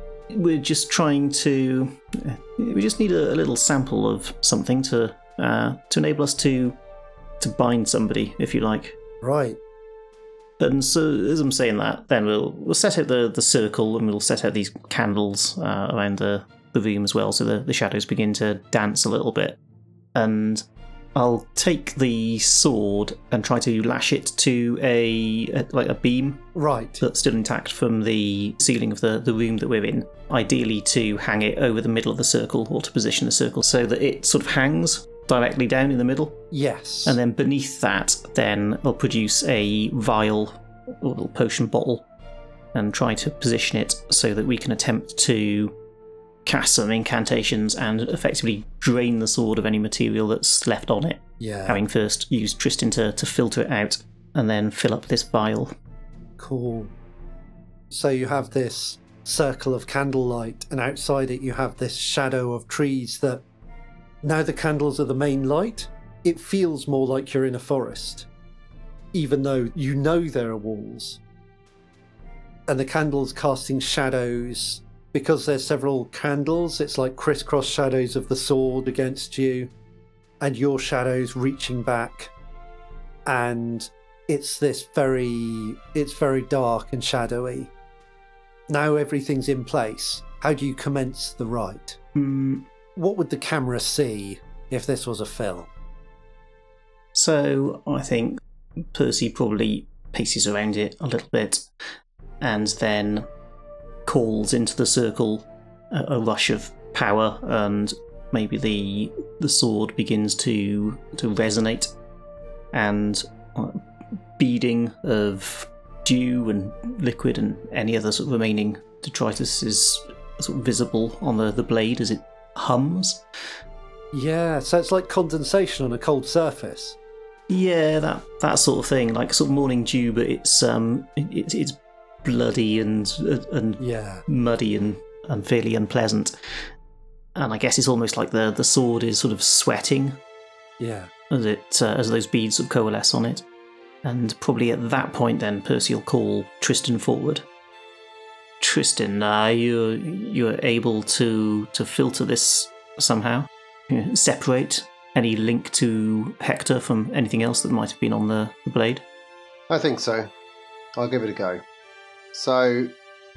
We're just trying to. uh, We just need a, a little sample of something to uh, to enable us to to bind somebody, if you like. Right. And so, as I'm saying that, then we'll we'll set out the, the circle and we'll set out these candles uh, around the, the room as well, so the, the shadows begin to dance a little bit. And I'll take the sword and try to lash it to a, a like a beam Right. that's still intact from the ceiling of the, the room that we're in. Ideally, to hang it over the middle of the circle or to position the circle so that it sort of hangs directly down in the middle. Yes. And then beneath that, then I'll produce a vial or little potion bottle and try to position it so that we can attempt to cast some incantations and effectively drain the sword of any material that's left on it. yeah. Having first used Tristan to, to filter it out and then fill up this vial. Cool. So you have this circle of candlelight, and outside it, you have this shadow of trees that now the candles are the main light. It feels more like you're in a forest, even though you know there are walls. And the candles casting shadows, because there's several candles, it's like crisscross shadows of the sword against you, and your shadows reaching back. And it's this very it's very dark and shadowy now everything's in place how do you commence the rite Hmm. what would the camera see if this was a film So I think Percy probably paces around it a little bit and then calls into the circle a, a rush of power and maybe the the sword begins to to resonate and uh, beading of dew and liquid and any other sort of remaining detritus is sort of visible on the, the blade as it hums. yeah so it's like condensation on a cold surface Yeah, that that sort of thing, like sort of morning dew, but it's um, it's it's bloody and uh, and yeah muddy and and fairly unpleasant. And I guess it's almost like the the sword is sort of sweating yeah as it uh, as those beads sort of coalesce on it. And probably at that point, then Percy will call Tristan forward. Tristan, uh, you you're able to to filter this somehow, Yeah, separate any link to Hector from anything else that might have been on the, the blade. I think so. I'll give it a go. So,